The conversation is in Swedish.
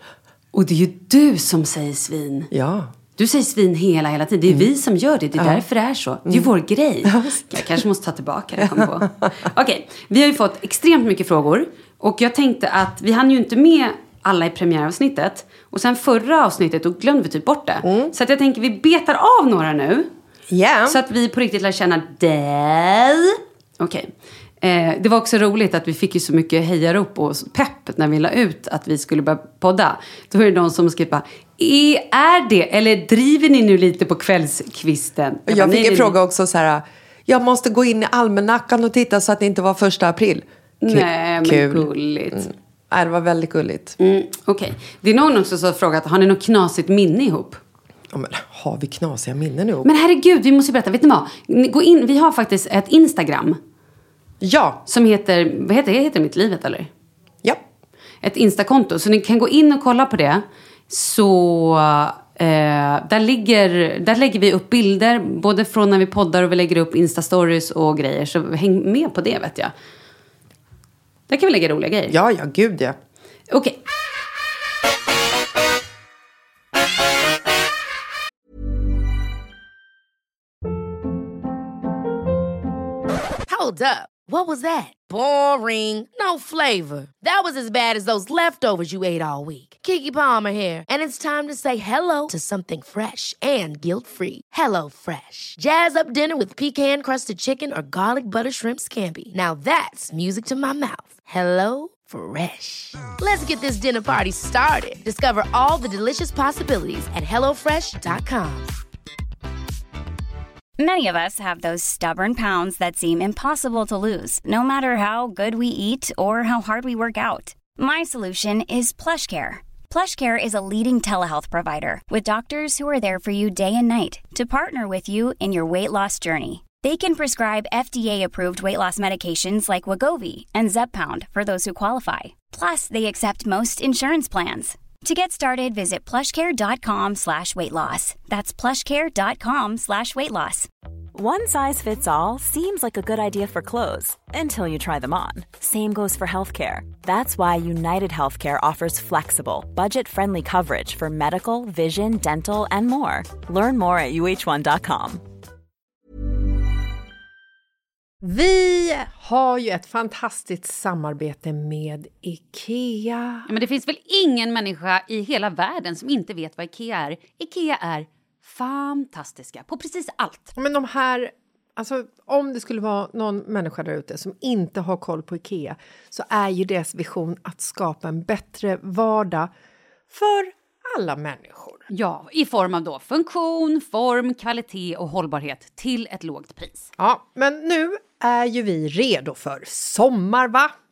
Och det är ju du som säger svin. Ja. Du säger svin hela, hela tiden. Det är vi som gör det. Det är därför det är så. Det är ju vår grej. Jag kanske måste ta tillbaka det, kom på. Okej, vi har ju fått extremt mycket frågor. Och jag tänkte att vi hann ju inte med alla i premiäravsnittet. Och sen förra avsnittet, då glömde vi typ bort det. Så att jag tänker vi betar av några nu. Ja. Så att vi på riktigt lär känna dig. Okej. Eh, det var också roligt att vi fick ju så mycket hejarop och pepp när vi la ut att vi skulle börja podda. Då är det någon som skrev bara, "E- är det, eller driver ni nu lite på kvällskvisten? Jag, bara, fick "Nej, en fråga också så här. Jag måste gå in i almanackan och titta så att det inte var första april. Kul. Nej, men Kul. gulligt. Mm. Det var väldigt gulligt. Mm, Okej. Det är någon också som har frågat, har ni något knasigt minne ihop? Ja, men, har vi knasiga minnen ihop? Men herregud, vi måste berätta. Vet ni vad? Gå in, vi har faktiskt ett Instagram Ja. som heter, vad heter det? Heter Mitt livet eller? Ja. ett Instakonto. Så ni kan gå in och kolla på det. Så eh, där, ligger, där lägger vi upp bilder, både från när vi poddar och vi lägger upp Insta-stories och grejer. Så häng med på det vet jag. Där kan vi lägga roliga grejer. Ja, ja, gud ja. Okej. Okay. Hold up. What was that? Boring. No flavor. That was as bad as those leftovers you ate all week. Kiki Palmer here, and it's time to say hello to something fresh and guilt-free. Hello Fresh. Jazz up dinner with pecan-crusted chicken or garlic butter shrimp scampi. Now that's music to my mouth. Hello Fresh. Let's get this dinner party started. Discover all the delicious possibilities at hellofresh.com. Many of us have those stubborn pounds that seem impossible to lose, no matter how good we eat or how hard we work out. My solution is PlushCare. PlushCare is a leading telehealth provider with doctors who are there for you day and night to partner with you in your weight loss journey. They can prescribe FDA-approved weight loss medications like Wagovi and Zepbound for those who qualify. Plus, they accept most insurance plans. To get started, visit plushcare.com slash weight loss. That's plushcare.com slash weight loss. One size fits all seems like a good idea for clothes until you try them on. Same goes for healthcare. That's why United Healthcare offers flexible, budget friendly coverage for medical, vision, dental, and more. Learn more at uh1.com. Vi har ju ett fantastiskt samarbete med IKEA. Ja, men det finns väl ingen människa i hela världen som inte vet vad Ikea är. Ikea är fantastiska på precis allt. Men de här, alltså om det skulle vara någon människa där ute som inte har koll på Ikea så är ju deras vision att skapa en bättre vardag för alla människor. Ja, i form av då funktion, form, kvalitet och hållbarhet till ett lågt pris. Ja, men nu är ju vi redo för sommar, va?